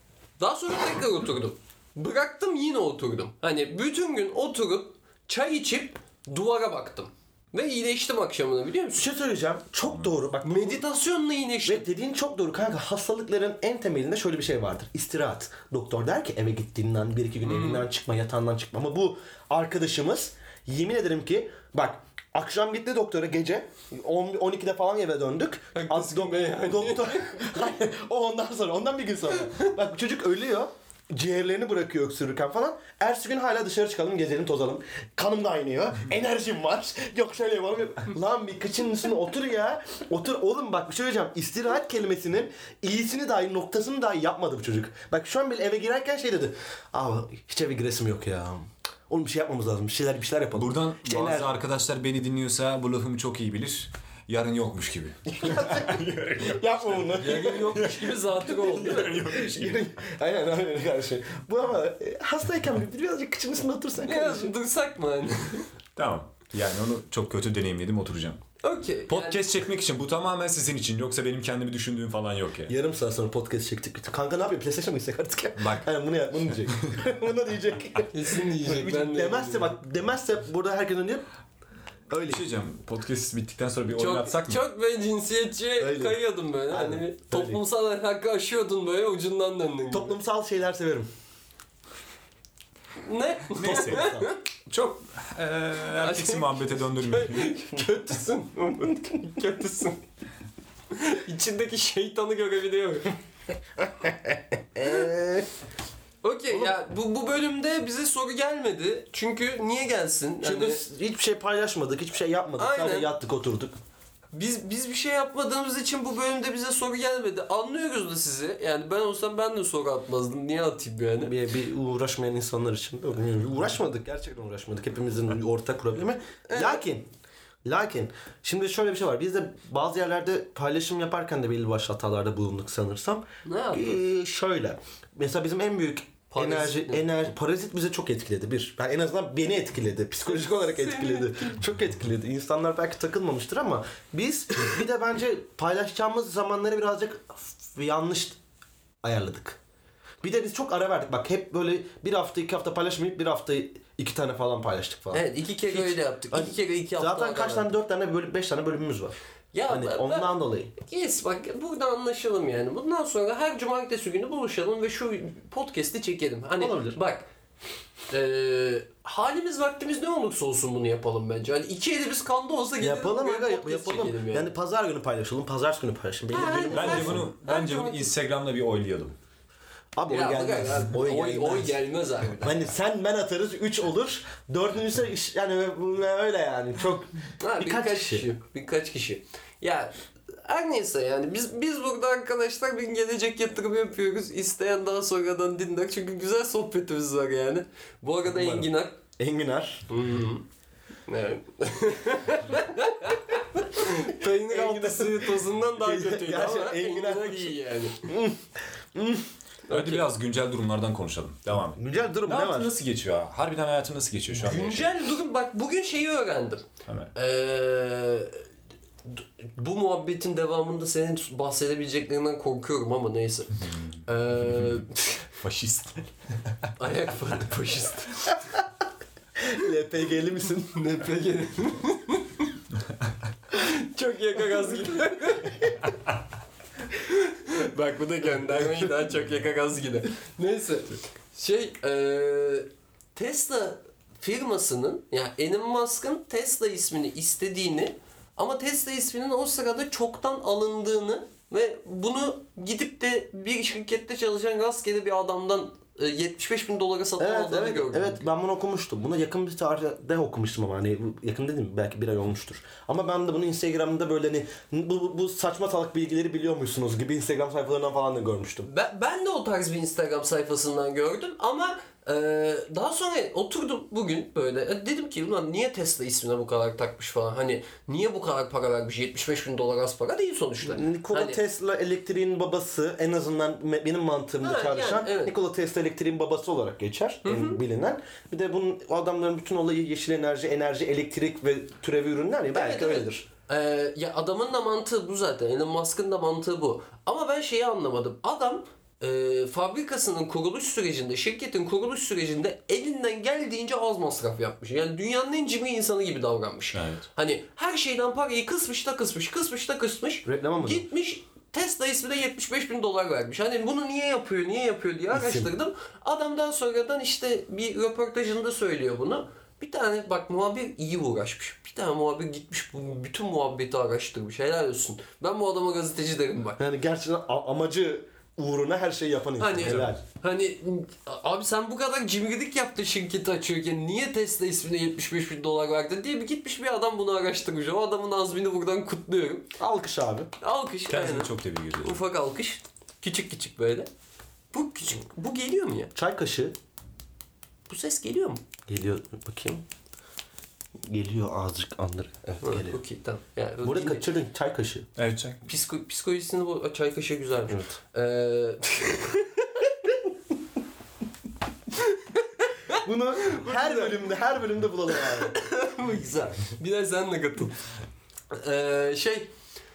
Daha sonra tekrar oturdum. Bıraktım yine oturdum. Hani bütün gün oturup çay içip duvara baktım. Ve iyileştim akşamını biliyor Bir musun? şey söyleyeceğim. Çok doğru. Bak medit Meditasyonla iyileştim. Ve dediğin çok doğru kanka. Hastalıkların en temelinde şöyle bir şey vardır. İstirahat. Doktor der ki eve gittiğinden bir iki gün evinden çıkma, yatağından çıkma. Ama bu arkadaşımız yemin ederim ki bak akşam gitti doktora gece 10 12'de falan eve döndük. Az do- doktor Hayır, o ondan sonra ondan bir gün sonra. bak çocuk ölüyor. Ciğerlerini bırakıyor öksürürken falan. Ertesi gün hala dışarı çıkalım, gezelim, tozalım. Kanım da aynıyor. Enerjim var. Yok şöyle yapalım. yok- Lan bir kıçın üstüne otur ya. Otur oğlum bak bir şey söyleyeceğim. İstirahat kelimesinin iyisini dahi noktasını dahi yapmadı bu çocuk. Bak şu an bile eve girerken şey dedi. Abi hiç eve giresim yok ya. Oğlum bir şey yapmamız lazım. Bir şeyler bir şeyler yapalım. Buradan İşte bazı enerji- arkadaşlar beni dinliyorsa bu lafımı çok iyi bilir. Yarın yokmuş gibi. Yapma bunu. Yarın yokmuş gibi zatürre oldu. Yarın- aynen aynen öyle her şey. Bu ama e, hastayken bir- birazcık kıçın üstüne otursan kardeşim. Ya dursak mı hani? tamam. Yani onu çok kötü deneyimledim oturacağım. Okey. Podcast çekmek için bu tamamen sizin için. Yoksa benim kendimi düşündüğüm falan yok ya. Yarım saat sonra podcast çektik. Kanka ne yapayım? PlayStation mı gitsek artık ya? Bak. Aynen bunu yap, bunu diyecek. bunu diyecek. Kesin diyecek. Ben de demezse bak, demezse burada herkes önce Öyle. Bir şey diyeceğim. Podcast bittikten sonra bir oyun atsak Çok, mı? çok ben cinsiyetçi Öyle. kayıyordum böyle. Aynen. Hani bir Öyle. toplumsal ahlakı aşıyordun böyle ucundan döndün. gibi. toplumsal şeyler severim. ne? Neyse. çok eee herkesi muhabbete döndürmeyin. Kötüsün. Kötüsün. İçindeki şeytanı görebiliyor. Okey ya bu, bu bölümde bize soru gelmedi. Çünkü niye gelsin? Çünkü Yani hiçbir şey paylaşmadık, hiçbir şey yapmadık. Aynen. Sadece yattık, oturduk. biz biz bir şey yapmadığımız için bu bölümde bize soru gelmedi. Anlıyoruz da sizi. Yani ben olsam ben de soru atmazdım. Niye atayım yani? Bir, bir uğraşmayan insanlar için. Uğraşmadık, gerçekten uğraşmadık. Hepimizin ortak problemi. Lakin, lakin şimdi şöyle bir şey var. Biz de bazı yerlerde paylaşım yaparken de belli başlı hatalarda bulunduk sanırsam. Ne yaptın? Ee, şöyle. Mesela bizim en büyük Parazit enerji, mi? enerji, parazit bize çok etkiledi. Bir, ben en azından beni etkiledi. Psikolojik olarak etkiledi. çok etkiledi. İnsanlar belki takılmamıştır ama biz bir de bence paylaşacağımız zamanları birazcık yanlış ayarladık. Bir de biz çok ara verdik. Bak hep böyle bir hafta iki hafta paylaşmayıp bir hafta iki tane falan paylaştık falan. Hani Evet iki kere öyle yaptık. İki kere iki hafta. Zaten kaç tane dört tane bölüm beş tane bölümümüz var. Ya hani ben- ondan dolayı. Yes bak burada anlaşalım yani. Bundan sonra her cumartesi günü buluşalım ve şu podcast'i çekelim. Hani Olabilir. bak eee, halimiz vaktimiz ne olursa olsun bunu yapalım bence. Hani iki elimiz kanda olsa gidelim. Yapalım böyle aga yap- podcast yapalım. çekelim Yani. pazar günü paylaşalım, pazar günü paylaşalım. Benim, Ha, benim- Bence bunu bence bunu Instagram'da bir oylayalım. Abi Ya, oy bak, gelmez. Oy, Oy oy, gelmez. gelmez abi. Hani sen ben atarız 3 olur. Dördüncüsü iş- yani öyle yani çok Ha, birkaç, birkaç kişi. kişi. Birkaç kişi. Ya her neyse yani biz biz burada arkadaşlar bir gelecek yatırımı yapıyoruz. İsteyen daha sonradan dinler. Çünkü güzel sohbetimiz var yani. Bu arada Umarım. Engin Ak Enginar. Evet. Peynir altısının tozundan daha kötüydü ama Gerçekten enginar- enginar iyi yani. Hadi biraz güncel durumlardan konuşalım. Devam et. Güncel durum Ne ne, var? hayatın nasıl geçiyor? ha? Harbiden hayatın nasıl geçiyor şu an? Güncel durum bak bugün şeyi öğrendim. Hemen. Ee, d- bu muhabbetin devamında senin bahsedebileceklerinden korkuyorum ama neyse. Ee, Faşist. ayak fırını faşist. LPG'li misin? LPG'li. Çok yaka gaz gider. Bak bu da göndermeyi daha çok yaka gaz gider. Neyse. Şey eee Tesla firmasının yani Elon Musk'ın Tesla ismini istediğini ama Tesla isminin o sırada çoktan alındığını ve bunu gidip de bir şirkette çalışan rastgele bir adamdan e, 75 bin dolara satın Evet aldığını evet gördüm. evet ben bunu okumuştum. Buna yakın bir tarihte okumuştum ama hani bu- yakın dedim belki bir ay olmuştur. Ama ben de bunu Instagram'da böyle hani bu, bu, bu saçma salak bilgileri biliyor musunuz gibi Instagram sayfalarından falan da görmüştüm. Ben, ben de o tarz bir Instagram sayfasından gördüm ama e, daha sonra oturdum bugün böyle E, dedim ki ulan niye Tesla ismine bu kadar takmış falan hani niye bu kadar para vermiş 75 bin dolar az para değil sonuçta. Nikola Hani- Tesla elektriğin babası en azından me- benim mantığımda Ha, çalışan yani, evet. Nikola Tesla elektriğin babası olarak geçer. en bilinen. Bir de bunun o adamların bütün olayı yeşil enerji, enerji, elektrik ve türevi ürünler ya belki Evet, evet. öyledir. Ee, ya adamın da mantığı bu zaten. Elon Musk'ın da mantığı bu. Ama ben şeyi anlamadım. Adam e, fabrikasının kuruluş sürecinde, şirketin kuruluş sürecinde elinden geldiğince az masraf yapmış. Yani dünyanın en cimri insanı gibi davranmış. Evet. Hani her şeyden parayı kısmış da kısmış, kısmış da kısmış. Reklama mı? Gitmiş Tesla ismine 75 bin dolar vermiş. Hani bunu niye yapıyor, niye yapıyor diye araştırdım. Adamdan sonradan işte bir röportajında söylüyor bunu. Bir tane bak muhabir iyi uğraşmış. Bir tane muhabir gitmiş bu bütün muhabbeti araştırmış. Helal olsun. Ben bu adama gazeteci derim bak. Yani gerçekten a- amacı uğruna her şeyi yapan insan. Hani, Helal. hani abi sen bu kadar cimrilik yaptın şirketi açıyorken niye Tesla ismine 75 bin dolar verdin diye bir gitmiş bir adam bunu araştırmış. O adamın azmini buradan kutluyorum. Alkış abi. Alkış. Kendisini aynen. çok tebrik ediyorum. Ufak alkış. Küçük küçük böyle. Bu küçük. Bu geliyor mu ya? Çay kaşığı. Bu ses geliyor mu? Geliyor bakayım. Geliyor azıcık andır. Evet Ha, geliyor. Okey tamam. Yani, Burada dinle- kaçırdın çay kaşığı. Evet çak. Psiko, psikolojisini bu çay kaşığı güzelmiş. Ee, Bunu her bölümde her bölümde bulalım abi. Ee, Bu güzel. Bir de sen de katıl. Ee, şey